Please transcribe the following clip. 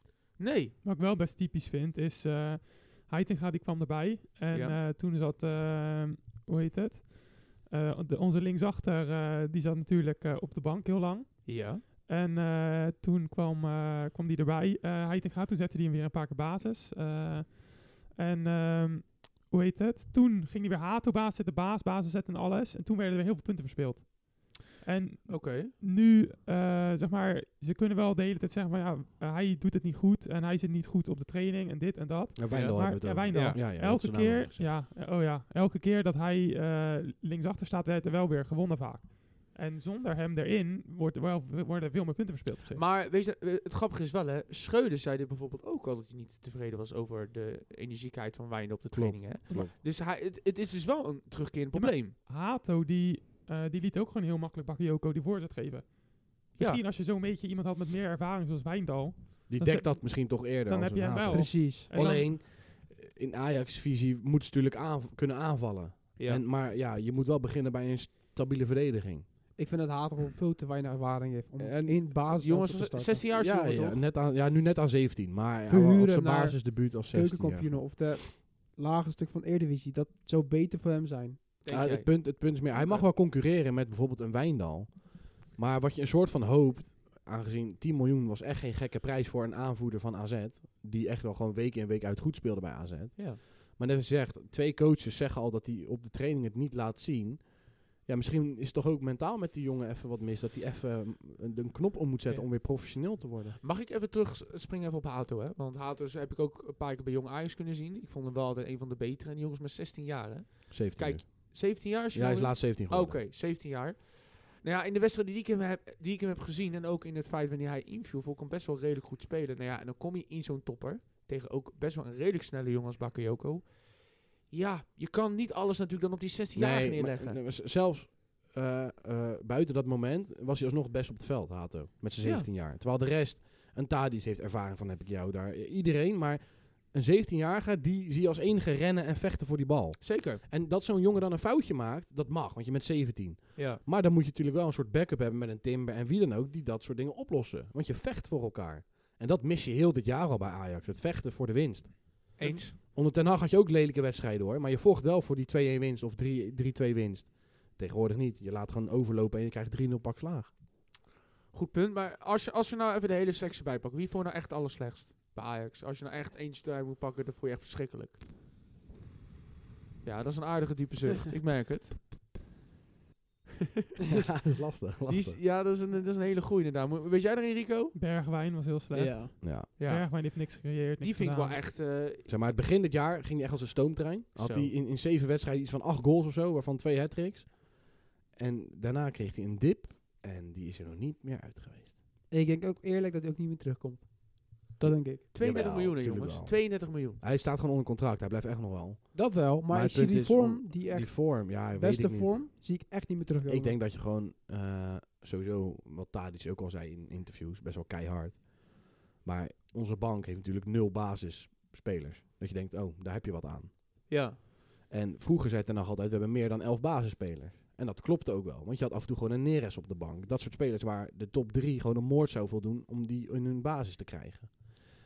Nee. wat ik wel best typisch vind is. eh Heitinga die kwam erbij. En Ja. eh, toen zat. eh, hoe heet het? Eh, de, onze linksachter. eh, die zat natuurlijk eh, op de bank heel lang. Ja. En eh, toen kwam, eh, kwam die erbij. eh Heitinga, toen zette hij hem weer een paar keer basis. Eh, en ehm, hoe heet het? Toen ging hij weer Hato baas zetten, baas, basis zetten en alles. En toen werden er weer heel veel punten verspeeld. En Oké. nu, eh, zeg maar, ze kunnen wel de hele tijd zeggen van ja, eh, hij doet het niet goed en hij zit niet goed op de training en dit en dat. ja, Wijndal maar- hebben we ja, het over. Wijndal. Ja, ja, dat is elke de naam keer, nog gezegd. ja, eh, oh ja, elke keer dat hij eh, linksachter staat, werd er wel weer gewonnen vaak. En zonder hem erin wordt er wel, worden er veel meer punten verspeeld. Op zich. Maar weet je, eh, het grappige is wel, hè, Schreuder zei dit bijvoorbeeld ook al, dat hij niet tevreden was over de energiekheid van Wijn op de Klopt. training. Hè? Klopt. Dus hij, het, het is dus wel een terugkerend maar- probleem. Hato, die, eh, die liet ook gewoon heel makkelijk Bakayoko die voorzet geven. Misschien als je zo'n beetje iemand had met meer ervaring zoals Wijndal. Die Dan dekt ze- dat misschien toch eerder. dan als heb je een hem haat. wel. Precies. En dan- Alleen, in Ajax-visie moeten ze natuurlijk aanv- kunnen aanvallen. Ja. En, maar ja, je moet wel beginnen bij een stabiele verdediging. Ik vind dat Hater gewoon veel te weinig ervaring heeft om En- in basis jongens, te starten. 16 jaar is ja, jongen, ja, toch? net aan, ja, nu net aan 17. Maar ja, Verhuren op zijn naar basisdebuut als 16. ja. Keukenkampioenen of de lage stuk van Eredivisie. Dat zou beter voor hem zijn. Denk Ja, jij? het, punt, het punt is meer, hij mag wel concurreren met bijvoorbeeld een Wijndal. Maar wat je een soort van hoopt, aangezien 10 miljoen was echt geen gekke prijs voor een aanvoerder van AZ. Die echt wel gewoon week in week uit goed speelde bij AZ. Ja. Maar net als je zegt, twee coaches zeggen al dat hij op de training het niet laat zien. Ja, misschien is het toch ook mentaal met die jongen even wat mis. Dat hij even eh, een, een knop om moet zetten Ja. om weer professioneel te worden. Mag ik even terugspringen even op Hato, hè? Want Hato is- heb ik ook een paar keer bij Jong Ajax kunnen zien. Ik vond hem wel altijd een van de betere. En die jongens met 16 jaar, hè? 17 Kijk, is. 17 jaar is ja, hij is laatst 17 Oké, geworden. 17 jaar. Nou ja, in de wedstrijd die ik, hem heb, die ik hem heb gezien en ook in het feit wanneer hij inviel, vond ik hem best wel redelijk goed spelen. Nou ja, en dan kom je in zo'n topper tegen ook best wel een redelijk snelle jongen als Bakayoko. Ja, je kan niet alles natuurlijk dan op die 16-jarige maar- neerleggen. nee, maar z- zelfs eh, eh, buiten dat moment was hij alsnog het best op het veld, Hato. Met zijn Ja. 17 jaar. Terwijl de rest, een Tadis heeft ervaring van, heb ik jou daar. I- Iedereen, maar een 17-jarige, die zie je als enige rennen en vechten voor die bal. Zeker. En dat zo'n jongen dan een foutje maakt, dat mag, want je bent 17. Ja. Maar dan moet je natuurlijk wel een soort backup hebben met een Timber en wie dan ook die dat soort dingen oplossen. Want je vecht voor elkaar. En dat mis je heel dit jaar al bij Ajax. Het vechten voor de winst. Eens. Onder Ten Hag had je ook lelijke wedstrijden hoor. Maar je vocht wel voor die 2-1 winst of 3-2 winst. Tegenwoordig niet. Je laat gewoon overlopen en je krijgt 3-0 pak slaag. Goed punt. Maar als, je, als we nou even de hele selectie bijpakken, wie vond je nou echt alles slechtst bij Ajax? Als je nou echt eentje eruit moet pakken, dan vond je echt verschrikkelijk. Ja, dat is een aardige diepe zucht. Ik merk het. ja, dat is lastig. Die is, lastig. ja, dat is, een, dat is een hele goeie inderdaad. Moet- Weet jij erin, Rico? Bergwijn was heel slecht. Ja. Ja. Ja, Bergwijn heeft niks gecreëerd. die niks vind ik wel gedaan. echt... eh, Zeg maar, het begin dit jaar ging hij echt als een stoomtrein. Had Zo. hij in, in zeven wedstrijden iets van acht goals of zo, waarvan twee hat-tricks. En daarna kreeg hij een dip en die is er nog niet meer uit geweest. En ik denk ook eerlijk dat hij ook niet meer terugkomt. Dat denk ik. 32 Jawel, miljoen, hè, tuurlijk jongens. wel. 32 miljoen. Hij staat gewoon onder contract, hij blijft echt nog wel. Dat wel, maar, Maar ik het zie punt die is vorm, die echt Die vorm, ja, weet beste ik niet. vorm, zie ik echt niet meer terugkomen. Ik denk dat je gewoon eh, sowieso, wat Tadic ook al zei in interviews, best wel keihard. Maar onze bank heeft natuurlijk nul basisspelers. Dat je denkt, oh, daar heb je wat aan. Ja. En vroeger zei het nog altijd, we hebben meer dan elf basisspelers. En dat klopte ook wel, want je had af en toe gewoon een Neres op de bank. Dat soort spelers waar de top drie gewoon een moord zou voldoen om die in hun basis te krijgen.